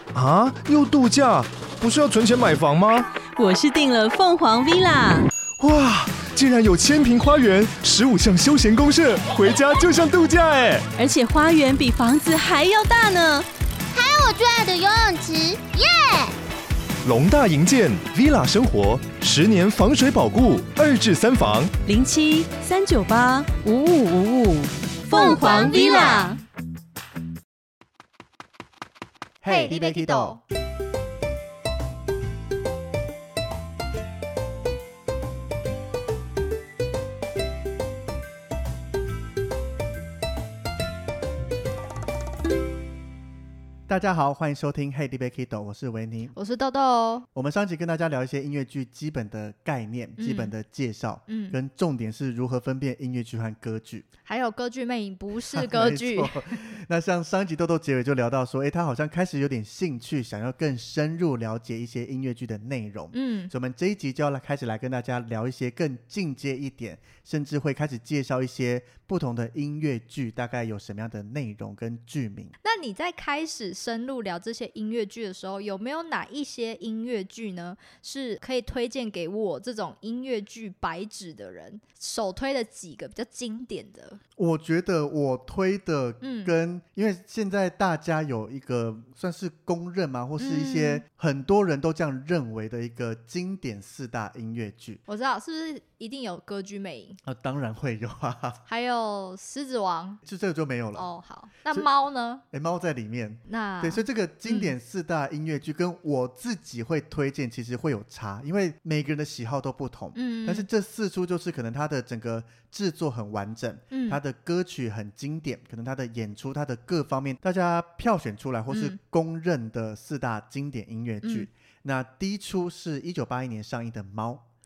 啊，又度假，不是要存钱买房吗？我是订了凤凰 villa。哇，竟然有千平花园、十五项休闲公社，回家就像度假哎！而且花园比房子还要大呢。还有我最爱的游泳池，耶、龙大营建 villa 生活，十年防水保固，二至三房。零七三九八五五五五，凤凰 villa。嘿，你别 Kido。大家好，欢迎收听 Hey, d b Kido，我是维尼。我是豆豆哦，我们上集跟大家聊一些音乐剧基本的概念、基本的介绍，嗯，跟重点是如何分辨音乐剧和歌剧。还有歌剧魅影不 是没歌剧，错。 那像上一集豆豆结尾就聊到说，诶，他好像开始有点兴趣，想要更深入了解一些音乐剧的内容。嗯所以我们这一集就要来开始来跟大家聊一些更进阶一点，甚至会开始介绍一些不同的音乐剧大概有什么样的内容跟剧名。那你在开始深入聊这些音乐剧的时候，有没有哪一些音乐剧呢是可以推荐给我这种音乐剧白纸的人？首推的几个比较经典的，我觉得我推的嗯跟，因为现在大家有一个算是公认嘛，或是一些嗯很多人都这样认为的一个经典四大音乐剧我知道是不是一定有歌剧魅影，啊，当然会有啊，还有狮子王？就这个就没有了。哦，啊好，那是猫呢？诶，猫在里面。那对，所以这个经典嗯四大音乐剧跟我自己会推荐，其实会有差，因为每个人的喜好都不同。嗯，但是这四出就是可能它的整个制作很完整，嗯它的歌曲很经典，可能它的演出、它的各方面，大家票选出来或是嗯公认的四大经典音乐剧。嗯那第一出是一九八一年上映的《猫》，